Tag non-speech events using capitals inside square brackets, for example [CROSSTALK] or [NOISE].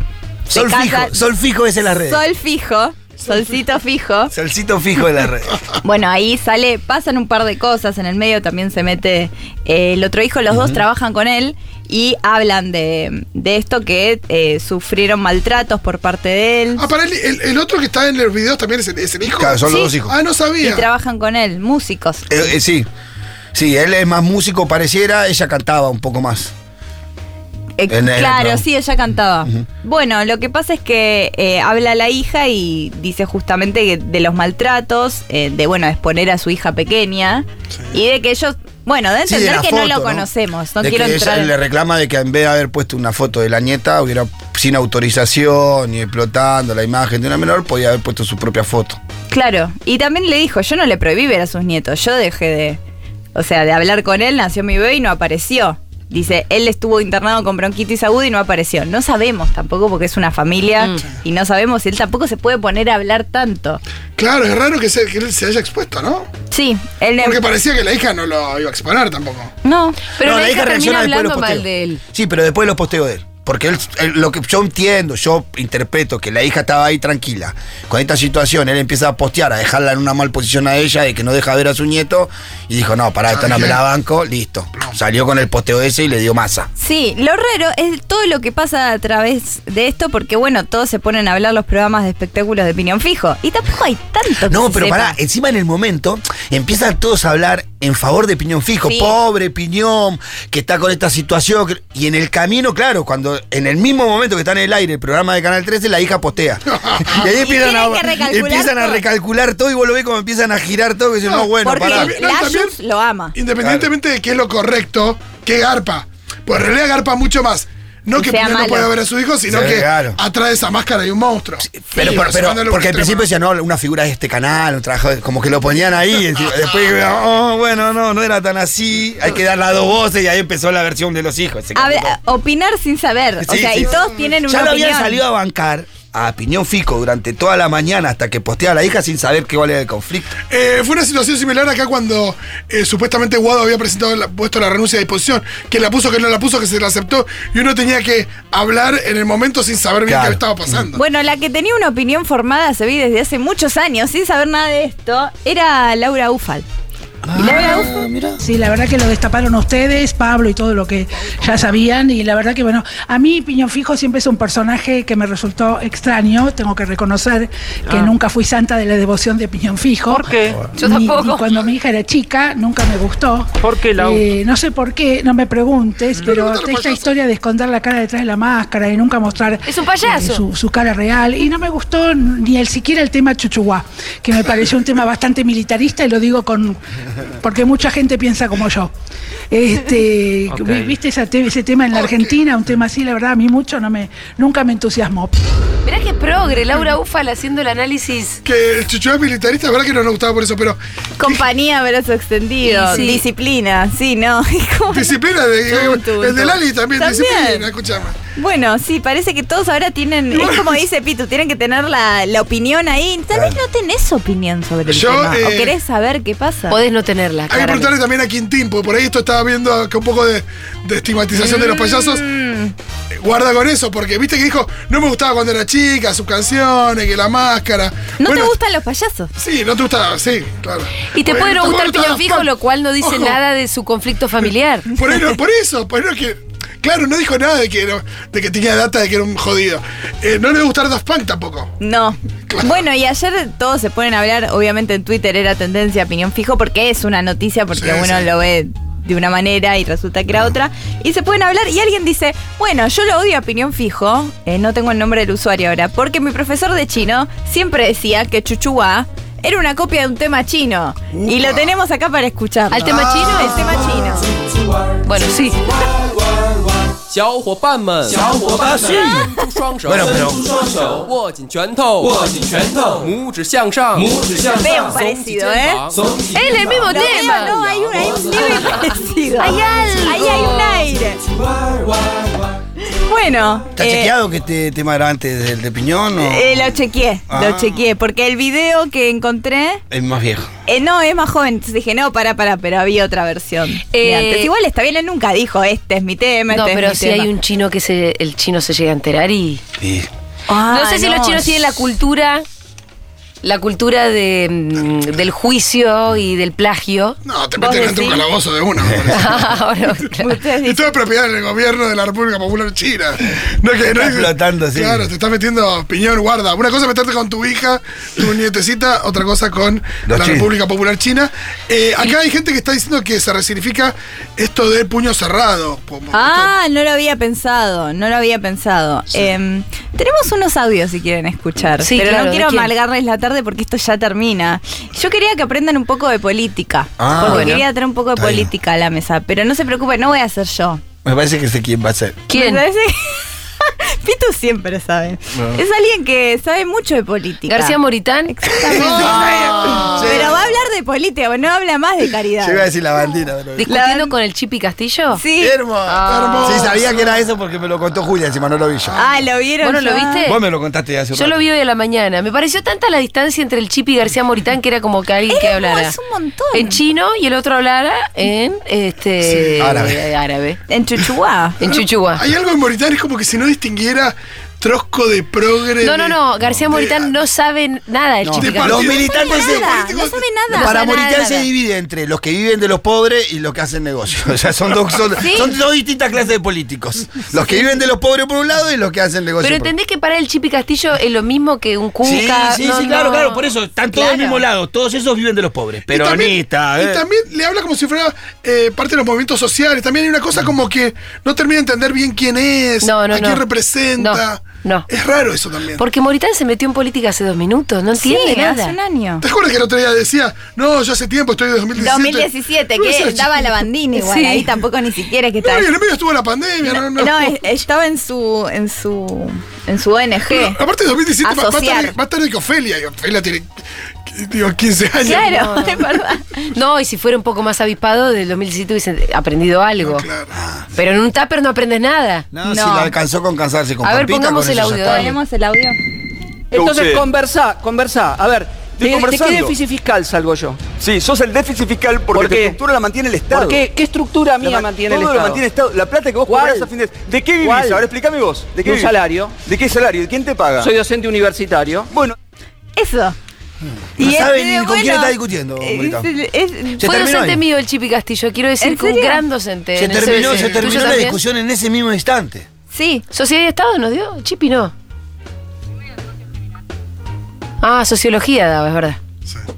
se Sol casa- fijo, sol fijo es en las redes. Sol fijo, solcito fijo. Solcito fijo en [LAUGHS] las redes. Bueno, ahí sale, pasan un par de cosas, en el medio también se mete eh, el otro hijo, los dos trabajan con él y hablan de, de esto que eh, sufrieron maltratos por parte de él Ah, para el, el- el otro que está en los videos también es el, es el hijo. Claro, son los Sí. dos hijos. Ah, no y sabía. trabajan con él, músicos. Eh, eh, sí. Sí, él es más músico, pareciera, ella cantaba un poco más. Eh, En el claro, otro. sí, ella cantaba. Bueno, lo que pasa es que eh, habla la hija y dice justamente que de los maltratos, eh, de bueno, exponer a su hija pequeña y de que ellos, bueno, de Sí, de entender la que no foto, lo conocemos, no De quiero que entrar. Ella en- le reclama de que en vez de haber puesto una foto de la nieta, hubiera sin autorización y explotando la imagen de una menor, podía haber puesto su propia foto. Claro, y también le dijo, yo no le prohibí ver a sus nietos, yo dejé de, o sea, de hablar con él, nació mi bebé y no apareció. Dice, él estuvo internado con bronquitis aguda y no apareció. No sabemos tampoco porque es una familia y no sabemos si él tampoco se puede poner a hablar tanto. Claro, es raro que, se, que él se haya expuesto, ¿no? Sí, él Porque parecía que la hija no lo iba a exponer tampoco. no. Pero No, la, hija, termina reacciona después de hablando los mal posteos. de él. Sí, pero después de los posteos de él. Porque él, él- lo que yo entiendo, yo interpreto que la hija estaba ahí tranquila. Con esta situación, él empieza a postear, a dejarla en una mal posición a ella, de que no deja ver a su nieto. Y dijo, no, pará, esta no me la banco, listo. Salió con el posteo ese y le dio masa. Sí, lo raro es todo lo que pasa a través de esto, porque bueno, todos se ponen a hablar los programas de espectáculos de opinión fijo. Y tampoco hay tanto que No, se pero sepa. pará, encima en el momento empiezan todos a hablar en favor de Piñón Fijo. Sí. Pobre Piñón, que está con esta situación. que- Y en el camino, claro, cuando en el mismo momento que está en el aire el programa de Canal 13, la hija [LAUGHS] postea. y ahí Y empiezan, tienen a, que recalcular empiezan a todo. recalcular todo y vos lo ves como empiezan a girar todo. Y dicen, no, bueno, porque pará. No, y también- Lajos lo ama. Independientemente de qué es lo correcto, que garpa. Pues en realidad garpa mucho más. No Que que sea Piñón no malo. pueda ver a su hijo, sino Sí, que claro. atrae esa máscara de un monstruo. Pero, pero- pero- llevándolo a un porque al extremo. principio decían, no, una figura de este canal, un trabajo, de- como que lo ponían ahí. encima. Después, oh, bueno, no, no era tan así. Hay que dar las dos voces y ahí empezó la versión de los hijos. Se A ver, cambió todo. opinar sin saber. Eh, o este Sí, sea, sí, y sí. todos tienen una Ya lo opinión. habían salido a bancar a Piñón Fico durante toda la mañana hasta que posteaba a la hija sin saber qué valía el conflicto. Eh, fue una situación similar acá cuando eh, supuestamente Guado había presentado la- puesto la renuncia a disposición, que la puso, que no la puso, que se la aceptó, y uno tenía que hablar en el momento sin saber bien Claro. qué estaba pasando. Bueno, la que tenía una opinión formada, se vi desde hace muchos años, sin saber nada de esto, era Laura Ufal. Ah. Y Laura Ufal Sí, la verdad que lo destaparon ustedes, Pablo y todo lo que ya sabían. Y la verdad que, bueno, a mí Piñón Fijo siempre es un personaje que me resultó extraño. Tengo que reconocer que nunca fui santa de la devoción de Piñón Fijo. ¿Por qué? Yo tampoco. cuando mi hija era chica, nunca me gustó. ¿Por qué, Lau? Eh, no sé por qué, no me preguntes, pero pregunta a los esta payasos. historia de esconder la cara detrás de la máscara y nunca mostrar Es un payaso. eh, su, su cara real. Y no me gustó ni el siquiera el tema Chuchuá, que me pareció un tema bastante militarista y lo digo con porque mucha gente piensa como yo. Este, Ok. vi- ¿Viste esa te- ese tema en la Argentina? Un tema así, la verdad, a mí mucho no me, nunca me entusiasmó. Mirá que progre, Laura Ufal haciendo el análisis. Que el chuchu es militarista, la verdad que no nos gustaba por eso, pero compañía, brazo extendido, Y sí. disciplina, sí, ¿no? [LAUGHS] Es como- [LAUGHS] disciplina de, Tum, tum, el de tum. Lali también, También. disciplina, escuchame. Bueno, sí, parece que todos ahora tienen, es [LAUGHS] como dice Pitu, tienen que tener la, la opinión ahí. Tal vez no tenés opinión sobre el Yo, tema, o eh, querés saber qué pasa. Podés no tenerla, Hay que claramente. preguntarle también a Quintín, porque por ahí esto estaba viendo acá un poco de, de estigmatización Mm. de los payasos. Eh, Guarda con eso, porque viste que dijo, no me gustaba cuando era chica, sus canciones, que la máscara. ¿No Bueno, te gustan los payasos? Sí, no te gustaba, sí, claro. Y te Bueno, puede no tampoco gustar gustaba Piñón Fijo, Juan. lo cual no dice Ojo. nada de su conflicto familiar. Por, ahí no- por eso, por eso que, Claro, no dijo nada de que, era- de que tenía data de que era un jodido. Eh, no le va a gustar Daft Punk tampoco. No. Claro. Bueno, y ayer todos se ponen a hablar, obviamente en Twitter era tendencia opinión fijo, porque es una noticia, porque Sí, uno sí. lo ve de una manera y resulta que era otra. Y se pueden hablar y alguien dice, bueno, yo lo odio a opinión fijo, eh, no tengo el nombre del usuario ahora, porque mi profesor de chino siempre decía que Chuchuá era una copia de un tema chino. Y lo Upa. Ah, tenemos acá para escucharlo. ¿Al tema chino? El tema chino. Bueno, sí. 小伙伴们，小伙伴们，伸出双手， Bueno, pero- 双手，握紧拳头，握紧拳头，拇指向上，拇指向上 Veo parecido, ¿eh? Es el mismo Lo tema. veo, no, hay un, hay un leve [LAUGHS] parecido. Hay algo. Ahí hay un aire. Bueno. ¿Está eh, chequeado que este tema era antes del de Piñón o eh, lo chequeé, Ah. lo chequeé, porque el video que encontré, el más viejo? eh, no, es más joven, entonces dije, no, para, para, pero había otra versión. de Eh, antes. Igual está bien, él nunca dijo, este es mi tema, No, este pero es si mi tema. hay un chino que se, el chino se llega a enterar y. Sí. Ah, no sé si los chinos tienen la cultura. La cultura de, mm, del juicio y del plagio. No, te ¿Vos meten ante [LAUGHS] un decís? calabozo de una. me parece. Ahora, claro. Ustedes Y dicen- todo es propiedad del gobierno de la República Popular China. No es que, no Está es- flotando, sí. Claro, te estás metiendo piñón, guarda. Una cosa es meterte con tu hija, tu nietecita, otra cosa con Los la chinos. República Popular China. Eh, acá hay gente que está diciendo que se resignifica esto de puño cerrado. como- Ah, no lo había pensado, no lo había pensado. Em, tenemos unos audios si quieren escuchar, Sí, pero claro, no ¿de quiero quién? amargarles la tarde porque esto ya termina. Yo quería que aprendan un poco de política, Ah, porque bueno. quería traer un poco de Está bien. política a la mesa, pero no se preocupen, no voy a hacer yo. Me parece que sé quién va a ser. ¿Quién? Me [LAUGHS] parece que- Pitu siempre sabe. Es alguien que sabe mucho de política. García Moritán. Pero va a hablar de política, bueno, no habla más de caridad. Yo iba a decir la bandera. pero- Discutiendo con el Chipi Castillo. Sí. Hermoso. Sí, sabía que era eso porque me lo contó Julia, encima no lo vi yo. Ah, eh. lo vieron. ¿Vos no lo ya? viste? Vos me lo contaste hace un Yo lo rato. vi hoy a la mañana. Me pareció tanta la distancia entre el Chipi y García Moritán que era como que alguien que Era como- hablara. es un montón. En chino y el otro hablara en este Sí, árabe. eh, árabe. En Chuchuá. En Chuchuá. Hay algo en Mauritania, es como que si no distinguiera trosco de progre. No, de- no, no. García de- Moritán no sabe nada del No. Chipi De Castillo. partido. Los militantes No sabe de- nada, no sabe nada. Para No sabe Moritán nada. se divide entre los que viven de los pobres y los que hacen negocios. [LAUGHS] O sea, son dos, son, Sí. son dos distintas clases de políticos. Los que viven de los pobres por un lado y los que hacen negocios. Pero por- entendés que para el Chipi Castillo es lo mismo que un cuca. Sí, sí, No, sí, no. claro, claro, por eso están todos Claro. del mismo lado, todos esos viven de los pobres. Y también- Peronista, y eh. también, le habla como si fuera eh, parte de los movimientos sociales. También hay una cosa como que no termina de entender bien quién es, No, no, a quién no. representa. No, no. Es raro eso también. Porque Moritán se metió en política hace dos minutos. No Sí, entiende hace nada. un año. ¿Te acuerdas que el otro día decía, no, yo hace tiempo estoy de 2017? 2017, No, que esa- daba la bandina igual, Sí. ahí tampoco ni siquiera es que No, estaba. y en el medio estuvo la pandemia. No, no, No, es- estaba en su, en su, en su ONG. Aparte de 2017, más Asociar. tarde, más tarde que Ofelia. Y Ofelia tiene digo, 15 años. Claro, No, no. es verdad. No, y si fuera un poco más avispado, del 2017 hubiese aprendido algo. Claro. Pero en un tupper Ah, no aprendes nada. No, No. si lo alcanzó con cansarse con A ver, Pampita, pongamos con el eso ya audio, está. dale. Tenemos el audio. Entonces conversá, conversá. A ver, Estoy ¿de, de qué conversando. déficit fiscal salgo yo? Sí, sos el déficit fiscal porque ¿Por tu qué? estructura la mantiene el Estado. ¿Por qué? ¿Qué estructura La mía ma- mantiene el todo Estado? lo mantiene el Estado. La plata que vos ¿Cuál? cobrás a fin de... ¿De qué vivís? ¿Cuál? Ahora explícame vos. ¿De qué De un vivís? salario. ¿De qué salario? ¿Quién te paga? Soy docente universitario. Bueno, Eso. No es sabe de, ni con bueno, eh, quién está discutiendo, Morita. es- es- Se Fue terminó docente ahí. mío el Chipi Castillo, quiero decir ¿En que un serio? gran docente. Se en ese- terminó, ese- se ¿Tuyo terminó la también? discusión en ese mismo instante. sí. ¿Sociedad y Estado nos dio? Chipi no. Ah, sociología daba, es verdad.